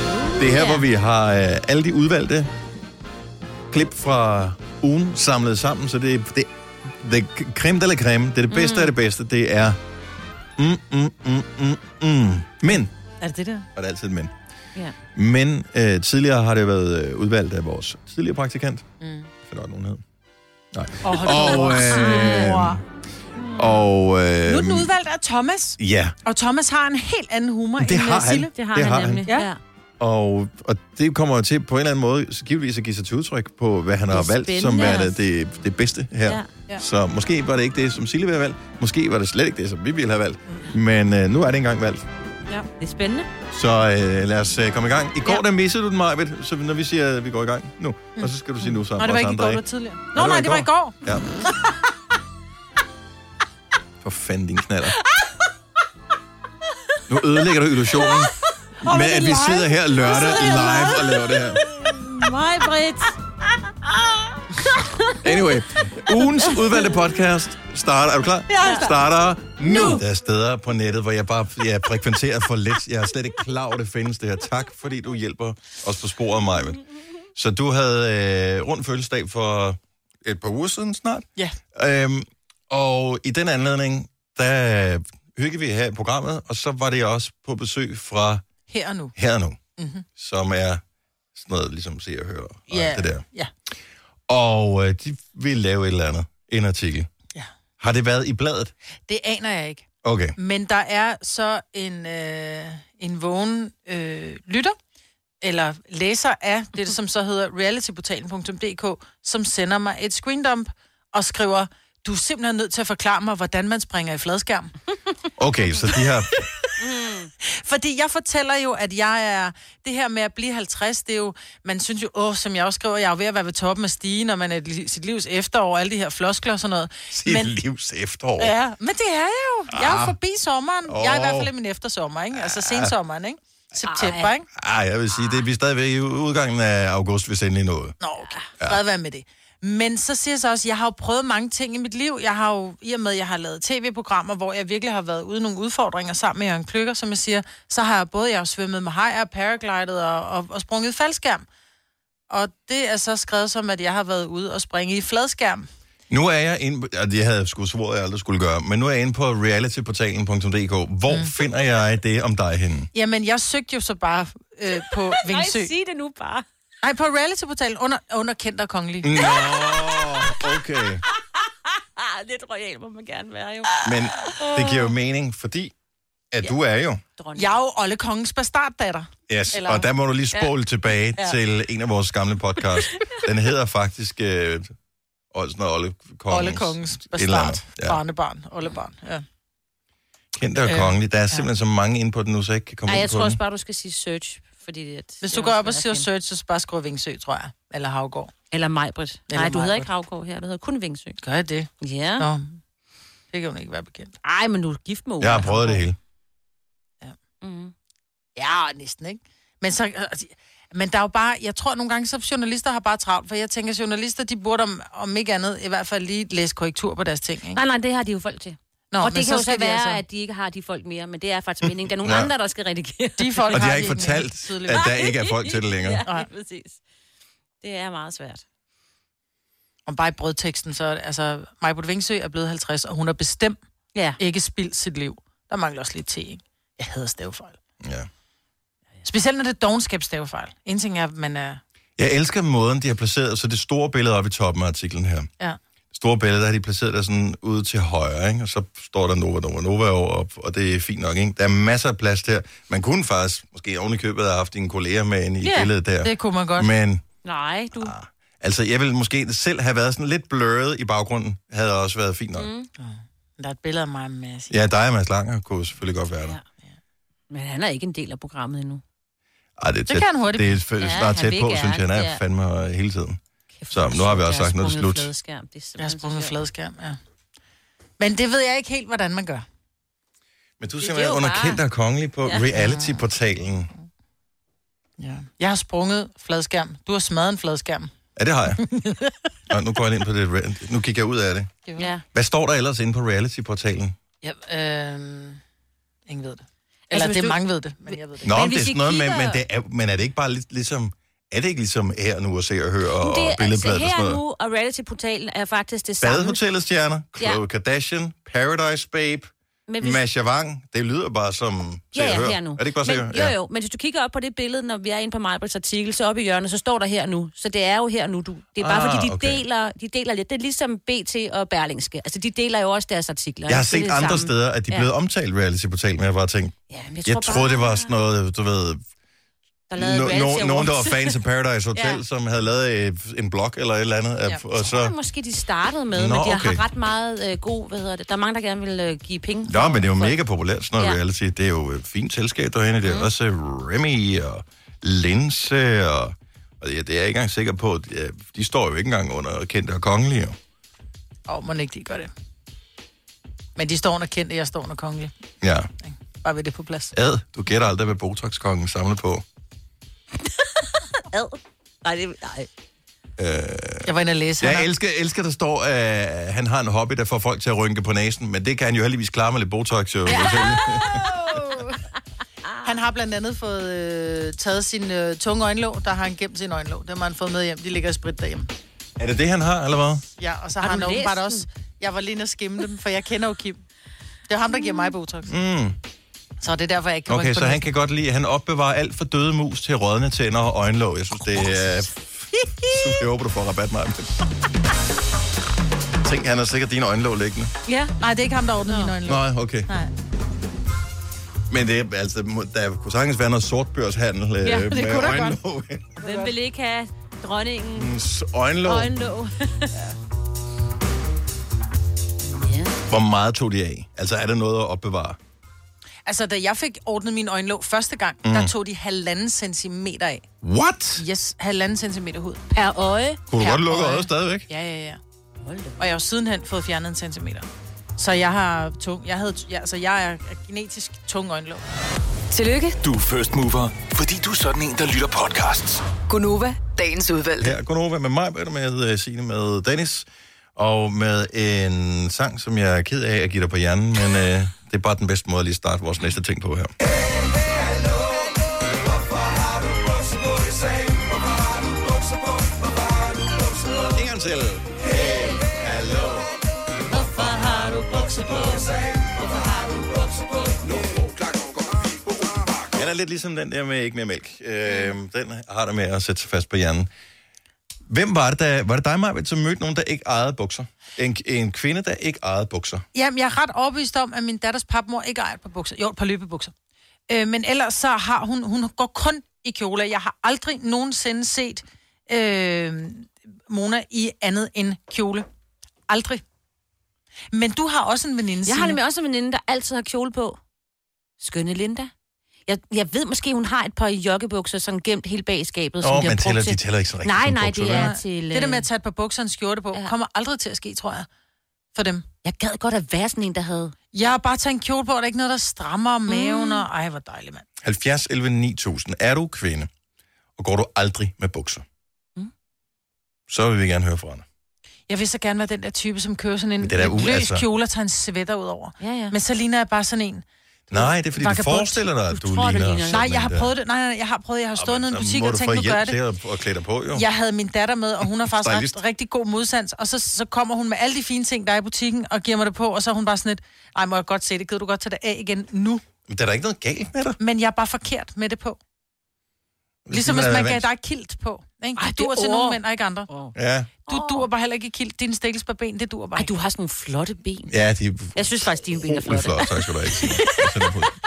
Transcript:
Det er her, hvor vi har øh, alle de udvalgte klip fra ugen samlet sammen, så det er det, det er creme de la creme. Det er det bedste mm. af det bedste. Det er... Mm, mm, mm, mm, mm. Men, Er det det der? og der er altid et men. Ja. Men øh, tidligere har det været øh, udvalgt af vores tidligere praktikant. Mm. For der nogen hed. Nej. Åh, hold da og, op. øh, og øh, Nu er den udvalgt af Thomas. Ja, Og Thomas har en helt anden humor Det end har øh, han. Sille. Det har Det han har han. nemlig, Ja. ja. og, og det kommer jo til på en eller anden måde givetvis at give sig til udtryk på, hvad han Det er har valgt som spændende. værende det, det bedste her. Ja. Ja. altså. Ja. Så måske var det ikke det, som Silje ville have valgt. Måske var det slet ikke det, som vi ville have valgt. Mm. Men øh, nu er det engang valgt. Det er spændende. Så øh, lad os øh, komme i gang. I går, ja. der missede du den, Majbet, så når vi siger, at vi går i gang nu. Og så skal du sige nu sammen Mm. Nå, det var med os ikke i går, andre, det var tidligere. Nå, nej, det var i går. Ja. For fanden, din knaller. Nu ødelægger du illusionen med, det er at vi live. sidder her lørdag Vi sidder live her og laver det her. Mig, Britt. Anyway, ugens udvalgte podcast starter... Er du klar? Ja. Starter nu. Der er steder på nettet, hvor jeg bare jeg frekventerer for lidt. Jeg er slet ikke klar over, det findes det her. Tak, fordi du hjælper os på sporet, Maja. Så du havde øh, rundt fødselsdag for et par uger siden snart. Ja. Øhm, og i den anledning, der hyggede vi her i programmet, og så var det også på besøg fra Her og nu. Her og Nu, mm-hmm. som er sådan noget, ligesom se og høre og Ja. alt det der. Ja. Og øh, de ville lave et eller andet, en artikel. Ja. Har det været i bladet? Det aner jeg ikke. Okay. Men der er så en, øh, en vågen øh, lytter, eller læser af det, som så hedder realityportalen.dk, som sender mig et screendump og skriver, du er simpelthen nødt til at forklare mig, hvordan man springer i fladskærm. Okay, så de har... Fordi jeg fortæller jo, at jeg er... Det her med at blive 50, det er jo... Man synes jo, åh, som jeg også skriver, jeg er jo ved at være ved toppen af stigen, og man er i li- sit livs efterår, alle de her floskler og sådan noget. Sit men... livs efterår. Ja. Ja, men det er jeg jo. Jeg er jo forbi sommeren. Oh. Jeg Åh. er i Ah. hvert fald i min eftersommer, ikke? Altså sensommeren, ikke? September, Ej. ikke? Ej, Ah, jeg vil sige, det er vi stadigvæk i udgangen af august, hvis endelig noget. Nå, okay. Fred være med det. Men så siger jeg så også, jeg har jo prøvet mange ting i mit liv. Jeg har jo, i og med, at jeg har lavet tv-programmer, hvor jeg virkelig har været ude i nogle udfordringer sammen med Jørgen Kløkker, som jeg siger, så har jeg både jeg har svømmet med hajer, paraglidet og, og, og sprunget i faldskærm. Og det er så skrevet som, at jeg har været ude og springe i fladskærm. Nu er jeg inde på, og det havde jeg sgu svoret, jeg aldrig skulle gøre, men nu er jeg inde på realityportalen.dk. Hvor mm. finder jeg det om dig henne? Jamen, jeg søgte jo så bare øh, på Vingsø. sig det nu bare. Nej, på realityportalen under, under kendt og kongelig. Nå, okay. Ah, lidt royal må man gerne være jo. Men det giver jo mening, fordi at du er jo. Dronning. Jeg er jo Olle Kongens bastarddatter. Yes, Eller- Eller... og der må du lige spole ja. tilbage ja. til en af vores gamle podcast. Den hedder faktisk øh, Olsen og Olle Kongens. Olle Kongens et eller andet. bastard. Ja. Barnebarn. Ollebarn. Ja. Kendte og kongelig. Der er simpelthen så mange inde på den nu, så jeg ikke kan komme Ej, ind jeg på tror den. også bare, du skal sige search. Fordi at, Hvis du det går er op og også siger svært at search, så bare skriver Vingsø, tror jeg. Eller Havgård. finde. Eller Majbrit. Eller Nej, du hedder Majbrit. ikke Havgård her, du hedder kun Vingsø. Gør jeg det? Ja. Nå. Det kan hun ikke være bekendt. Nej, men du er gift med Ole Jeg har prøvet det hele. Mm. Ja, næsten ikke. Men, så, altså, men der er jo bare, jeg tror nogle gange, så journalister har bare travlt, for jeg tænker, journalister, de burde om, om ikke andet, i hvert fald lige læse korrektur på deres ting, ikke? Nej, nej, det har de jo folk til. Nå, Nå, og men det kan jo så skal de være, altså- altså... at de ikke har de folk mere, men det er faktisk meningen. Der er nogle Ja. ja. andre, der skal redigere. de folk Og de har de ikke mere fortalt, tydeligvis. at der ikke er folk til det længere. ja, Nej. lige præcis. Det er meget svært. Om bare i brødteksten, så altså, Majbrit Vingsø er blevet 50, og hun har bestemt Ja. ikke spildt sit liv. Der mangler også lidt te, ikke? Jeg hader stavefejl. Ja. Specielt når det er dogenskabsstavefejl. En ting er, at man er... Jeg elsker måden, de har placeret, så det store billede oppe i toppen af artiklen her. Ja. Det store billede, der har de placeret der sådan ude til højre, ikke? og så står der Nova, Nova, Nova over, og, og det er fint nok. Ikke? Der er masser af plads der. Man kunne faktisk, måske oven i købet, have haft dine kolleger med ind i Ja, billedet der. det kunne man godt. Men Nej, du... altså, jeg ville måske selv have været sådan lidt blurret i baggrunden, havde også været fint nok. Mm. Der er et billede af mig med at sige, Ja, dig og Mads Langer kunne selvfølgelig godt være der. Ja. Men han er ikke en del af programmet endnu. Ej, det, er tæt, kan han hurtigt Det er f- Ja, snart han tæt vil på, gerne, synes jeg, han er ja. fandme øh, hele tiden. Kæft, Så, hvor nu har vi sjovt, også jeg sagt, nu er det sprunget slut. Fladskærm. Det er jeg har sprunget fladskærm. fladskærm, ja. Men det ved jeg ikke helt, hvordan man gør. Men du er Det- simpelthen det er jo underkendt bare- og kongelig på ja. Ja. reality-portalen. Ja. Jeg har sprunget fladskærm. Du har smadret en fladskærm. Ja, det har jeg. Nå, nu går jeg ind på det. re- Nu kigger jeg ud af det. Ja. Hvad står der ellers inde på reality-portalen? Ja, øh, ingen ved det. Eller altså, hvis det du- er mange ved det, men jeg ved det ikke. Nå, men det hvis er vi sådan noget, men, kigger- men, det er, men er det ikke bare lidt, ligesom... Er det ikke ligesom her nu at se og høre og, det og er, altså, billedbladet og her sådan og noget? nu, og reality-portalen er faktisk det samme. Badehotellets stjerner, Ja. Khloe Kardashian, Paradise Babe, Men hvis- Masha Wang. Det lyder bare som se Ja, og ja, høre. her nu. Er det ikke bare se men, og høre? Jo, jo, men hvis du kigger op på det billede, når vi er inde på Majbrits artikel, så oppe i hjørnet, så står der her nu. Så det er jo her nu, du. Det er bare Ah, ah, fordi, de, okay. okay. deler, de deler lidt. Det er ligesom BT og Berlingske. Altså, de deler jo også deres artikler. Jeg har ikke? Så det set er det andre samme. steder, at de er blevet omtalt reality-portalen, men jeg har bare tænkt, Ja, men jeg tror, jeg troede, det var sådan noget, du ved, Der lavede no, no, reality nogen, der var awards. fans af Paradise Hotel, Ja. ja. som havde lavet øh, en blog eller et eller andet, ja. Ja. og Det tror jeg så... måske, de startede med, Nå, Nå, men de okay. har ret meget øh, god, hvad hedder det. Der er mange, der gerne vil øh, give penge. Nå, men det er jo mega populært, sådan noget ja. Ja. reality. Det er jo et fint selskab derinde. Det er mm. også øh, Remy og Linse og... og ja, det er jeg ikke engang sikker på. at, ja, De står jo ikke engang under kendte og kongelige. jo. Åh, oh, må ikke de gør det. Men de står under kendte, jeg står under kongelig. Ja. ikke? Bare ved det på plads. Ad, du gætter aldrig, hvad Botox-kongen samler på. Ad. Nej, det, nej. Jeg var inde og læse. Ja, han jeg har- elsker, elsker der står, at han har en hobby, der får folk til at rynke på næsen, men det kan han jo heldigvis klare med lidt Botox. Jo. Ja. Han har blandt andet fået øh, taget sin øh, tunge øjenlåg, der har han gemt sin øjenlåg. Dem har han fået med hjem. De ligger i sprit derhjemme. Er det det, han har, eller hvad? Ja, og så har, Har han du læst åbenbart den? også... Jeg var lige inde og skimme dem, for jeg kender jo Kim. Det er ham, der giver mig Botox. Mm. Så det er derfor, jeg ikke kan Okay, rykke så på han kan godt lide, at han opbevarer alt for døde mus til rådne tænder og øjenlåg. Jeg synes, det er... Super, jeg håber, du får rabat, mig. Tænk, han har sikkert dine øjenlåg liggende. Ja. Nej, det er ikke ham, der ordner mine øjenlåg. Nej, okay. Nej. Men det, er- altså, må- der kunne sagtens være noget sortbørshandel øh, Ja, det med kunne der øjenlåg. Hvem vil ikke have dronningen øjenlåg. øjenlåg? ja. Hvor meget tog de af? Altså, er der noget at opbevare? Altså, da jeg fik ordnet min øjenlåg første gang, mm. der tog de halvanden centimeter af. What? Yes, halvanden centimeter hud. Per øje. Kunne du Per godt lukke øje. øjet stadigvæk? Ja, ja, ja. Hold da. Og jeg har jo sidenhen fået fjernet en centimeter. Så jeg har tung... Jeg, havde, ja, altså, jeg er genetisk tung øjenlåg. Tillykke, Du er first mover, fordi du er sådan en, der lytter podcasts. Gunova, dagens udvalgte. Her er Gunova med mig, Britta, med øh, Signe, med Dennis, og med en sang, som jeg er ked af at give dig på hjernen, men øh, det er bare den bedste måde at lige starte vores næste ting på her. En gang til. Den er lidt ligesom den der med ikke mere mælk. Øh, den har der med at sætte sig fast på hjernen. Hvem var det, der, var det dig, Maja, som mødte nogen, der ikke ejede bukser? En, en kvinde, der ikke ejede bukser. Jamen, jeg er ret overbevist om, at min datters papmor ikke ejer et par bukser. Jo, et par løbebukser. Øh, men ellers så har hun... Hun går kun i kjole. Jeg har aldrig nogensinde set øh, Mona i andet end kjole. Aldrig. Men du har også en veninde, Jeg har Signe. nemlig også en veninde, der altid har kjole på. Skønne Linda. Jeg, jeg ved måske, hun har et par joggebukser, som gemt helt bag i skabet. som Åh, bliver men brugt tæller, til- de tæller ikke så rigtigt. Nej, som nej, bukser, det vel? er til... Det der med øh, at tage et par bukser og en skjorte på, Ja. ja. kommer aldrig til at ske, tror jeg, for dem. Jeg gad godt at være sådan en, der havde... Jeg har bare taget en kjole på, og der er ikke noget, der strammer Mm. maven, og ej, hvor dejligt, mand. 70, 11, 9000. Er du kvinde, og går du aldrig med bukser? Mm. Så vil vi gerne høre fra dig. Jeg vil så gerne være den der type, som kører sådan en Men det er da en u- løs altså- kjole og tager en sweater ud over. Ja, ja. Men så ligner jeg bare sådan en. Nej, det er fordi, du Vagabond. forestiller dig, at du, Du tror, du ligner... ligner- sådan Nej, en jeg har der. prøvet det. Nej, nej, jeg har prøvet. Jeg har øh, Nå, stået nede i men en så butik må og du tænkt, få nu gør hjælp jeg til det. at, at klæde dig på, jo. Jeg havde min datter med, og hun har faktisk Stylist. ret, rigtig god modsans. Og så, så kommer hun med alle de fine ting, der er i butikken, og giver mig det på, og så er hun bare sådan lidt, ej, må jeg godt se det, gider du godt tage det af igen nu? Men der er da ikke noget galt med dig. Men jeg er bare forkert med det på. Ligesom Det hvis er man vant- gav dig kilt på. Ikke? Ej, Ej, det du duer til er over. nogle mænd, og ikke andre. Oh. Ja. Du duer bare heller ikke i kilt. Din stikkelsbarben, det duer bare Ej, ikke. du har sådan nogle flotte ben. ja, de er Jeg synes faktisk, dine ben er utrolig flotte. flotte. Tak skal du have. Signe. Jeg sætter på.